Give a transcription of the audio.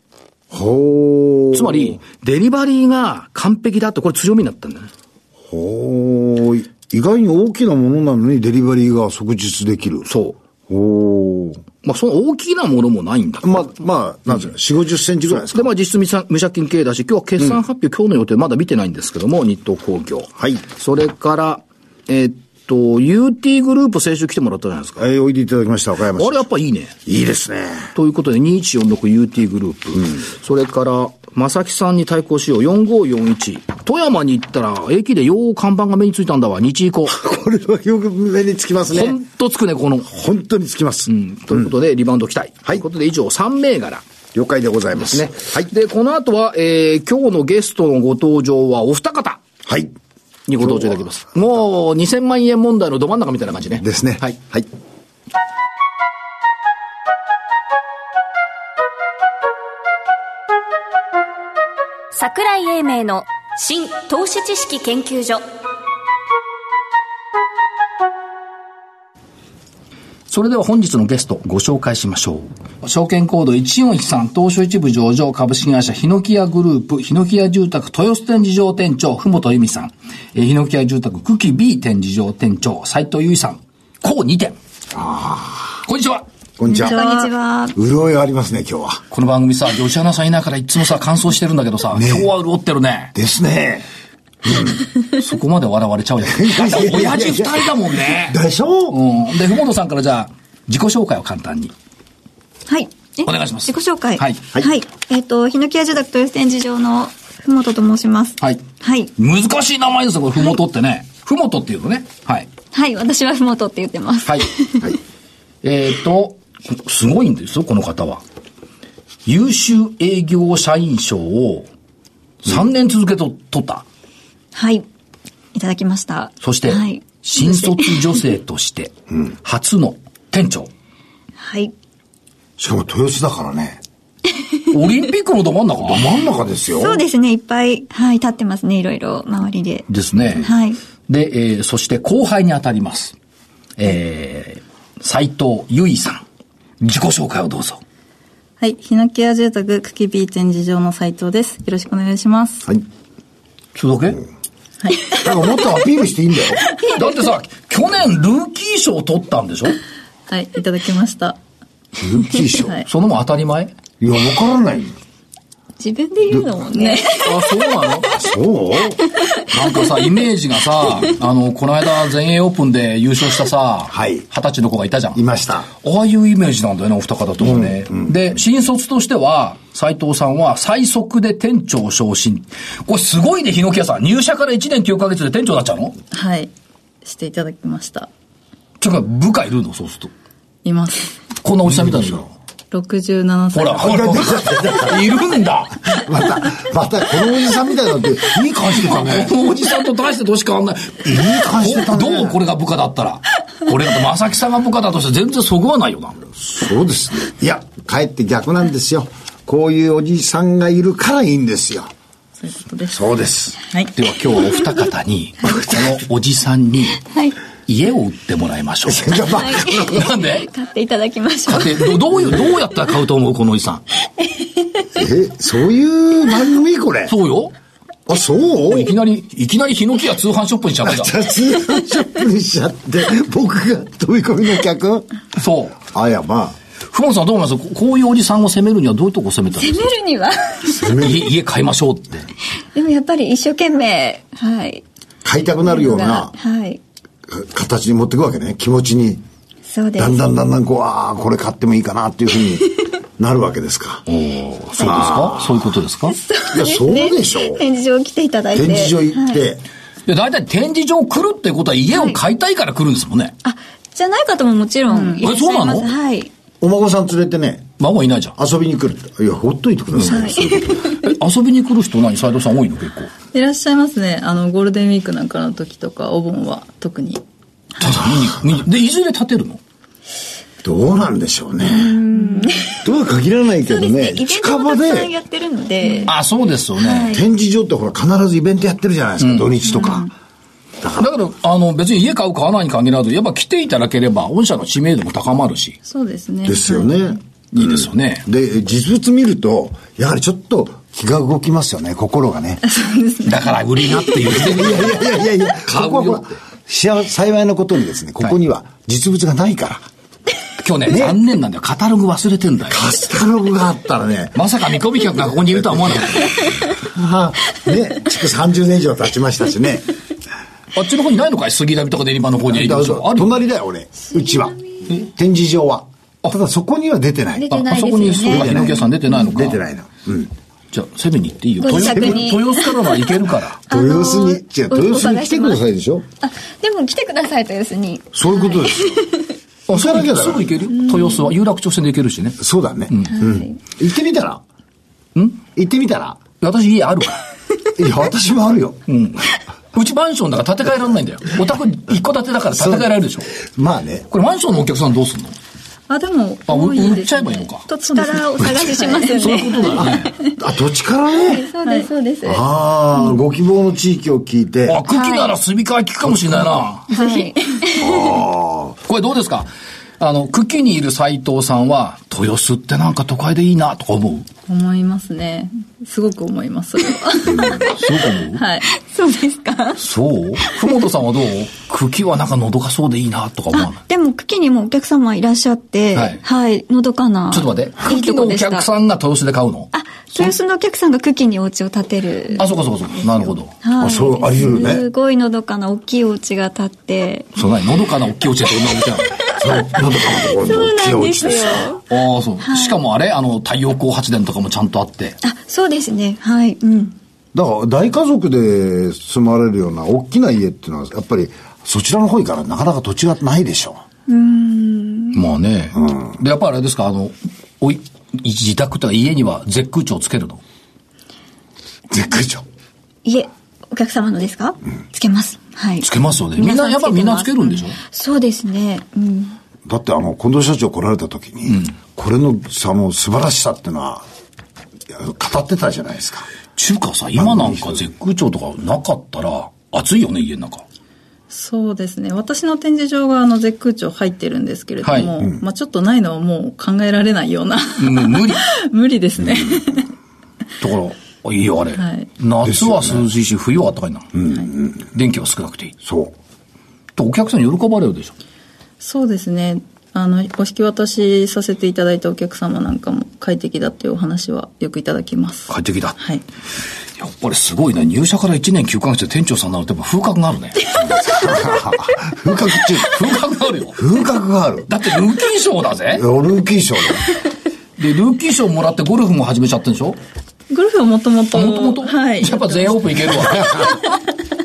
ほーつまり、デリバリーが完璧だって、これ強みになったんだよね。ほー意外に大きなものなのにデリバリーが即日できる。そほーう。まあ、その大きなものもないんだけどまあ、まあ、なんですか、四五十センチぐらいですかで、まあ実質無借無借金経営だし、今日は決算発表、今日の予定まだ見てないんですけども、日東工業。はいそれから、えーっと、UT グループ先週来てもらったじゃないですか。えー、おいでいただきました、岡山市あれやっぱいいね。いいですね。ということで、2146UT グループ。それから、正木さんに対抗しよう。4541。富山に行ったら、駅でよう看板が目についたんだわ。日行こう。これはよく目につきますほん ね。とつくね、この。本当につきます。ということで、リバウンド期待。はといいうことで、以上3銘柄。了解でございまですす。ね。はい。で、この後は、えー、今日のゲストのご登場はお二方はい。にご登場いただきます。もう、2000万円問題のど真ん中みたいな感じね。ですね。はい。はい。桜井英明の新投資知識研究所それでは本日のゲストご紹介しましょう。証券コード1413東証一部上場株式会社ヒノキ屋グループヒノキ屋住宅豊洲店事情店長ふもとゆみさん。えーヒノキ屋住宅久喜 B 店事情店長斉藤由衣さん。こう2点。こんにちは。こんにちは。こんにちは。潤いがありますね、今日は。この番組さ、女子アナさんいないからいつもさ、乾燥してるんだけどさ、ねえ今日は潤ってるね。ですね。そこまで笑われちゃう よ。だって親父二人だもんね。でしょううん。で、ふもとさんからじゃあ、自己紹介を簡単に。はい。えお願いします自己紹介。はいはい。えっ、と、ヒノキ屋住宅豊洲展示場のふもとと申します。はいはい。難しい名前ですよ、これ、ふもとってね。ふもとっていうのね。はい。はい。私はふもとって言ってます。はい。えっと、すごいんですよ、この方は。優秀営業社員賞を3年続けと取った。はい。いただきました。そしてはい。、新卒女性として、初の店長。はい。しかも豊洲だからね。オリンピックのど真ん中ど真ん中ですよ。そうですね。いっぱい、はい、立ってますね。いろいろ、周りで。ですね。はい。で、えーそして後輩に当たります。えー、斎藤由衣さん。自己紹介をどうぞ。はい、ヒノキ屋住宅久喜 B 展示場の斉藤です。よろしくお願いします。はい。それだけだからもっとアピールしていいんだよ。 だってさ、去年ルーキー賞取ったんでしょはい、いただきました。ルーキー賞。はいいそのも当たり前や、わからない。自分で言うのもね。あ、そうなのそうなんかさ、イメージがさ、あの、この間全英オープンで優勝したさ、はい二十歳の子がいたじゃん。いました。ああいうイメージなんだよね、お二方ともね。で、新卒としては、斉藤さんは最速で店長昇進。これすごいね、ヒノキ屋さん。入社から1年9ヶ月で店長になっちゃうのはい、していただきました。ちょっと部下いるのそうすると。います。こんなおじさんみたいなのいるの67ほ歳。ら、ほら、ほらいるんだ。また、また、このおじさんみたいなのって、いい感じでたね。 このおじさんと大して年変わんない。いい感じでたね。どうこれが部下だったら。これだと、正木さんが部下だとして全然そぐわないよな。そうですね。いや、かえって逆なんですよ。こういうおじさんがいるからいいんですよ。そういうことです。そう です。はい。では今日はお二方に、このおじさんにはい。家を売ってもらいましょう。じゃあまあ、 なんで買っていただきましょだうっ。 てどどういう、どうやったら買うと思うこのおじさん。え、そういう番組これ。そうよ。あ、そういきなり、いきなりヒノキ屋通販ショップにしちゃったじゃ雑談ショップにしちゃって、僕が飛び込みの客ん。そう。あ、いや、まあ、ふもさんどう思いますここういうおじさんを責めるにはどういうとこを責めたらいい攻めるには。ですか家、家買いましょうって。でもやっぱり一生懸命、はい。買いたくなるようなはい。形に持っていくわけね。気持ちに。そうです。だんだんだんだんこう、ああ、これ買ってもいいかなっていうふうになるわけですか。いそうですかそういうことですかや、そうでしょう。展示場来ていただいて。展示場行って、いや、大体展示場来るってことは家を買いたいから来るんですもんね。あ、じゃない方ももちろんいらっしゃいます。えそうなのはい。お孫さん連れてね、孫いないじゃん。遊びに来るって。いや、ほっといてください。そういうことえ遊びに来る人何斉藤さん多いの結構。いらっしゃいますね。あの、ゴールデンウィークなんかの時とか、お盆は特に。ただ見に、見に。で、いずれ建てるのどうなんでしょうね。とは限らないけどそうですね。ねイベ、ン近トも場たくさんでやってるので。あ、そうですよね。展示場ってほら必ずイベントやってるじゃないですか、土日とか。だけど、あの、別に家買う買わないに限らず、やっぱ来ていただければ、御社の知名度も高まるし、そうですね。ですよはい。ね。いいですよね。で、実物見ると、やはりちょっと気が動きますよね、心が ね。だから売りなって いう時点いで。やいやいやいやいや、買こうこはよほら、幸せ幸いなことにですね、ここには実物がないから。今日ね、残念なんだよ。カタログ忘れてんだよ。カスタログがあったらね、まさか見込み客がここにいるとは思わなかっ は あね、築30年以上経ちましたしね。た。あっちの方にないのかい杉並とかデニバの方にはいるだでしからょ。あるよ隣だよ、俺。うちは。展示場は。ただそこには出てない。出あてないあですそこよに、そうか、ね。ヒノキ屋さん出てないのか。出てないの。うん。じゃあ攻めに行っていいよご自豊宅に豊洲からは行ける からあのー豊洲に、違う、お豊洲に来てくださいでしょあ、でも来てください、豊洲に。そういうことです。おさらけだすかぐら行けるよ豊洲は有楽町線で行けるしねそうだね。うん。行ってみたらん行ってみたら私家あるから いや、私もあるよ。うんうちマンションだから建て替えられないんだよお宅一戸建てだから建て替えられるでしょまあね。これマンションのお客さんどうすんのあ、でも、あ多いですね売っちゃえばいいのか土地からお探ししますよね。そういうことだよねあ、土地からね。そうです、そうです。はああ、ご希望の地域を聞いて。あ、茎なら住み替え聞くかもしれないな。い。これどうですかあの、茎にいる斎藤さんは、豊洲ってなんか都会でいいなとか思う思いますね。すごく思います、それは。そうか思う はい。 そうですか。そうふもとさんはどう茎はなんかのどかそうでいいなとか思わないあ、でも、茎にもお客様いらっしゃって、ははいい、のどかな。ちょっと待って。いい茎とのこおでした。客さんが豊洲で買うのあ、豊洲のお客さんが茎にお家を建てる。あ、そうかそうかそうか。なるほど。はあそうあり得るねすごいのどかな大きいお家が建って。そうなにのどかな大きいお家やって女のちゃそうなんだかんだこれそうなんですよ。ああ、そう。しかもあれあの、太陽光発電とかもちゃんとあって。あ、そうですね。はい。うん。だから大家族で住まれるような大きな家っていうのはやっぱりそちらの方行からなかなか土地がないでしょまあね。で、やっぱあれですか、あの、おい、自宅とか家には絶空調つけるの絶好調いえ、お客様のですか、つけます。はい。つけますよね。みんな、やっぱりみんなつけるんでしょ、そうですね。うん。だってあの近藤社長来られた時に、これのさの素晴らしさっていうのはいや語ってたじゃないですか中華さ、今なんか絶空調とかなかったら、暑いよね、家の中。そうですね。私の展示場があの絶空調入ってるんですけれども、はいうんまあちょっとないのはもう考えられないような。もう無理。だ 無理ですね。から、いいよ、あれ。はい夏は涼しいし、冬は暖かいな。電気は少なくていい。そうと、お客さん喜ばれるでしょ。そうですね。あの、お引き渡しさせていただいたお客様なんかも快適だっていうお話はよくいただきます。快適だ。はい。やっぱりすごいね。入社から1年休館して店長さんになると、やっぱ風格があるね。 風格中風格があるよ。風格があるだって、ルーキー賞だぜいや。ルーキー賞だ で、ルーキー賞もらってゴルフも始めちゃってんでしょゴルフはもともと。もともと。はい。やっぱ全英オープンいけるわ。